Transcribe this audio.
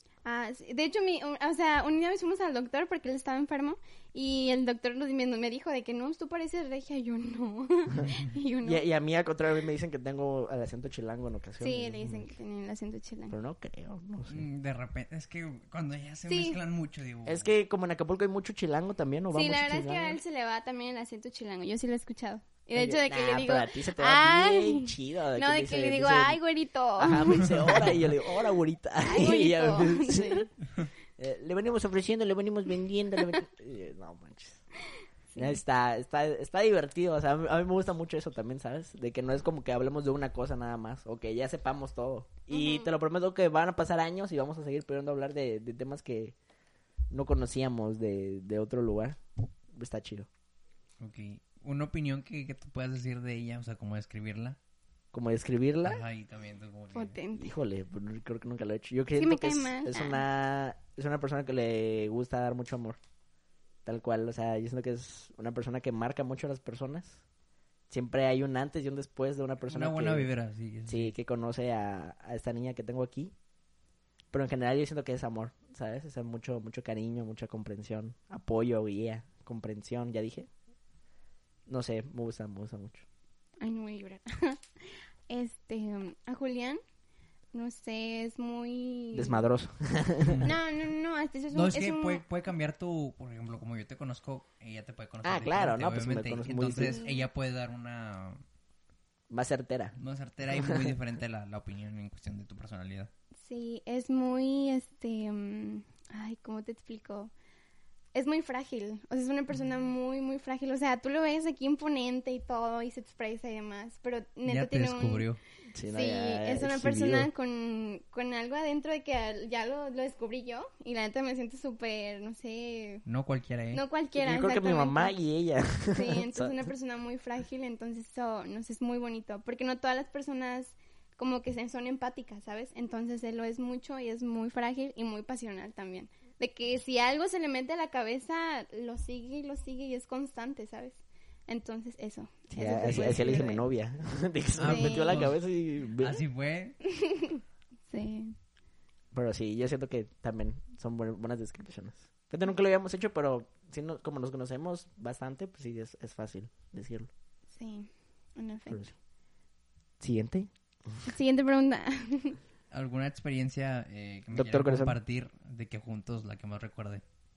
Ah, sí. De hecho, mi, o sea, un día fuimos al doctor porque él estaba enfermo y el doctor nos- me, me dijo de que no, tú pareces regia. Y yo no. y yo no. Y, y a mí, al contrario, me dicen que tengo el acento chilango en ocasiones. Sí, le dicen que tenía el acento chilango. Pero no creo, no sé. Mm, De repente, es que cuando ya se Sí. mezclan mucho, digo. Es que como en Acapulco hay mucho chilango también, ¿o va Sí, la mucho verdad es que a él chilango? se le va también el acento chilango. Yo sí lo he escuchado. Y de Ay, hecho, de que nah, yo digo. pero a ti se te va "Ay". bien chido. No, de dice- que le digo, dice- ay, güerito. Ajá, me dice, hora, y yo le digo, hora, güerita. Ay, Y ya- güerito. sí. Eh, le venimos ofreciendo, le venimos vendiendo, le veni- Eh, No, manches. Está, está, está divertido, o sea, a mí a mí me gusta mucho eso también, ¿sabes? De que no es como que hablemos de una cosa nada más, o que ya sepamos todo. Y te lo prometo que van a pasar años y vamos a seguir pudiendo hablar de, de temas que no conocíamos de, de otro lugar. Está chido. Ok. Una opinión que, que tú puedas decir de ella, o sea, como describirla. Como describirla. Ajá, y también tú como que- Potente. Híjole, pues, no- creo que nunca lo he hecho. Yo que creo me que cae es, mal. es Ah. una es una persona que le gusta dar mucho amor. Tal cual, o sea, yo siento que es una persona que marca mucho a las personas. Siempre hay un antes y un después de una persona Una buena que vibra, sí. eso sí, que conoce a, a esta niña que tengo aquí. Pero en general yo siento que es amor, ¿sabes? O sea, mucho mucho cariño, mucha comprensión, apoyo, guía, comprensión, ya dije. No sé, me gusta, me gusta mucho. Ay, no voy a llorar. Este, um, a Julián, no sé, es muy... Desmadroso. No, no, no, este es un... No, es, que un- puede, puede cambiar tu, por ejemplo, como yo te conozco, ella te puede conocer. Ah, claro, diferente, no, pues, me obviamente. conoce muy Entonces, distinto. ella puede dar una, Más certera. Más certera y muy diferente la, la opinión en cuestión de tu personalidad. Sí, es muy, este, mm, ay, ¿cómo te explico? Es muy frágil, o sea, es una Mm. persona muy, muy frágil, o sea, tú lo ves aquí imponente y todo, y se expresa y demás, pero neta ya te tiene descubrió. un... Sí, Sí, no, ya es una exhibido. persona con, con algo adentro de que al- ya lo, lo descubrí yo, y la neta me siento súper, no sé, No cualquiera, ¿eh? no cualquiera. Yo creo que mi exactamente. mamá y ella. Sí, entonces es una persona muy frágil, entonces eso nos es muy bonito, porque no todas las personas como que se- son empáticas, ¿sabes? Entonces él lo es mucho y es muy frágil y muy pasional también. De que si algo se le mete a la cabeza, lo sigue y lo sigue y es constante, ¿sabes? Entonces eso. Sí, eso te así, puedo así le dije a mi decir de- novia. De que se Ah, me metió a la pues, cabeza y... ve. Así fue. Sí. Pero sí, yo siento que también son buen- buenas descripciones. Fíjate, nunca lo habíamos hecho, pero sí no- como nos conocemos bastante, pues sí, es, es fácil decirlo. Sí, en Pero efecto. sí. Siguiente. Siguiente pregunta. ¿Alguna experiencia eh, que me Doctor quieran Corazón. compartir de que juntos la que más recuerde?